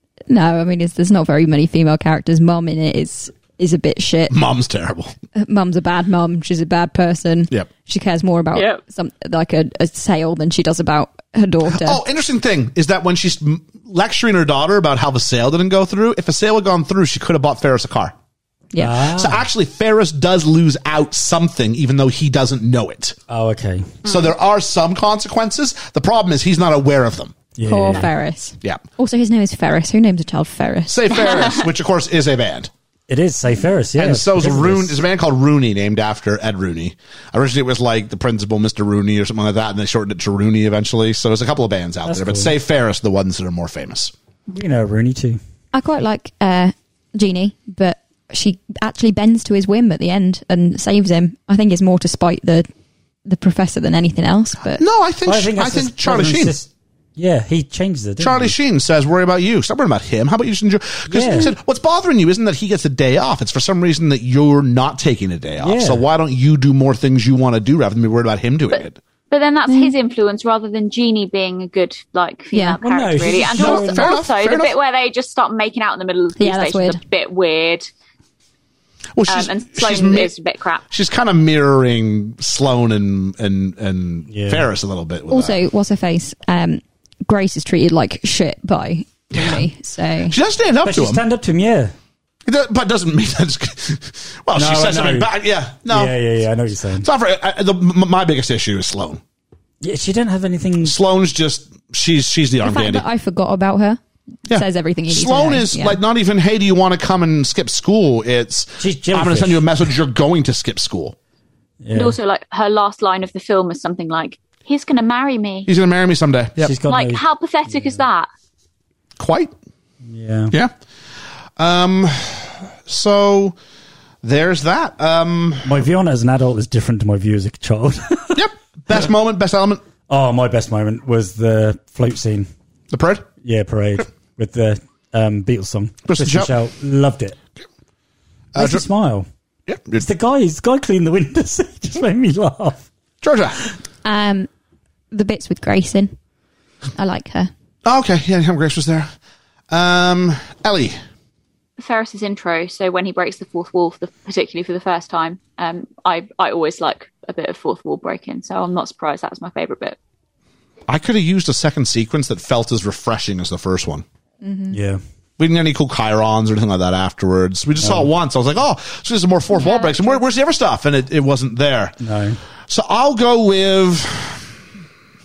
no, I mean, it's, there's not very many female characters. Mum in it is is a bit shit. Mom's terrible. Mum's a bad mum. She's a bad person. Yep. She cares more about Yep. some like a, a sale than she does about her daughter. Oh, interesting thing is that when she's m- lecturing her daughter about how the sale didn't go through, if a sale had gone through, she could have bought Ferris a car. yeah. Ah, So actually, Ferris does lose out something, even though he doesn't know it. Oh, okay. So there are some consequences. The problem is he's not aware of them. Yeah. Poor Ferris. Yeah. Also, his name is Ferris. Who names a child Ferris? Say Ferris, which of course is a band. It is say Ferris, yeah. and so's because of Rooney. this. There's a band called Rooney named after Ed Rooney. Originally, it was like the principal, Mr. Rooney, or something like that, and they shortened it to Rooney eventually. So there's a couple of bands out That's there, but cool. say Ferris, the ones that are more famous. You know Rooney too. I quite like uh, Jeannie, but she actually bends to his whim at the end and saves him. I think it's more to spite the the professor than anything else. Uh, But No, I think I think, that's just Charlie brother and Sheen. sis- Yeah, he changed it. didn't Charlie he? Sheen says, "Worry about you. Stop worrying about him. How about you just enjoy?" Because Yeah. he said, "What's bothering you isn't that he gets a day off. It's for some reason that you're not taking a day off. Yeah. So why don't you do more things you want to do rather than be worried about him doing it?" But then that's his influence rather than Jeannie being a good like Yeah. female Well, no, character, she's really. just And showing- also, Fair enough, also fair the enough. bit where they just start making out in the middle of the Yeah, that's police station is a weird. bit weird. Well, Um, she's and she's Sloane mi- is a bit crap. she's kind of mirroring Sloane and and and Yeah. Ferris a little bit. With that. also, what's her face? Um, Grace is treated like shit by Jeannie. So she does stand up But to she him, stand up to him, yeah. That- but doesn't mean that's. Well, No, she I says something know. back. Yeah, no. Yeah, yeah, yeah. I know what you're saying. It's not for, I, the, m- my biggest issue is Sloane. Yeah, she didn't have anything. Sloane's just she's she's the the arm fact dandy. that I forgot about her Yeah. says everything you need Sloan to know. is Yeah. like not even, hey, do you want to come and skip school? It's, I'm She's going to jellyfish. send you a message. You're going to skip school. And also, like her last line of the film is something like, "He's going to marry me." He's going to marry me someday. Yeah. She's got like, no- how pathetic is that? Quite. yeah. Yeah. Um, so there's that. Um, My view on it as an adult is different to my view as a child. yep. Best moment, best element, oh, my best moment was the float scene. the parade. Yeah, parade with the um, Beatles song. Twist and shout. Loved it. Uh, Makes Ge- me smile. Yep. It's the guy. It's the guy cleaning the windows. it just made me laugh. Georgia. um, the bits with Grace in. I like her. Oh, okay. Yeah. Him Grace was there. Um, Ellie. Ferris's intro. So when he breaks the fourth wall, for the, particularly for the first time, um, I I always like a bit of fourth wall breaking. So I'm not surprised that was my favorite bit. I could have used a second sequence that felt as refreshing as the first one. Mm. Yeah. We didn't get any cool chirons or anything like that afterwards. We just saw it once. I was like, oh, so there's more fourth wall breaks. And where, where's the other stuff? And it, it wasn't there. No. So I'll go with.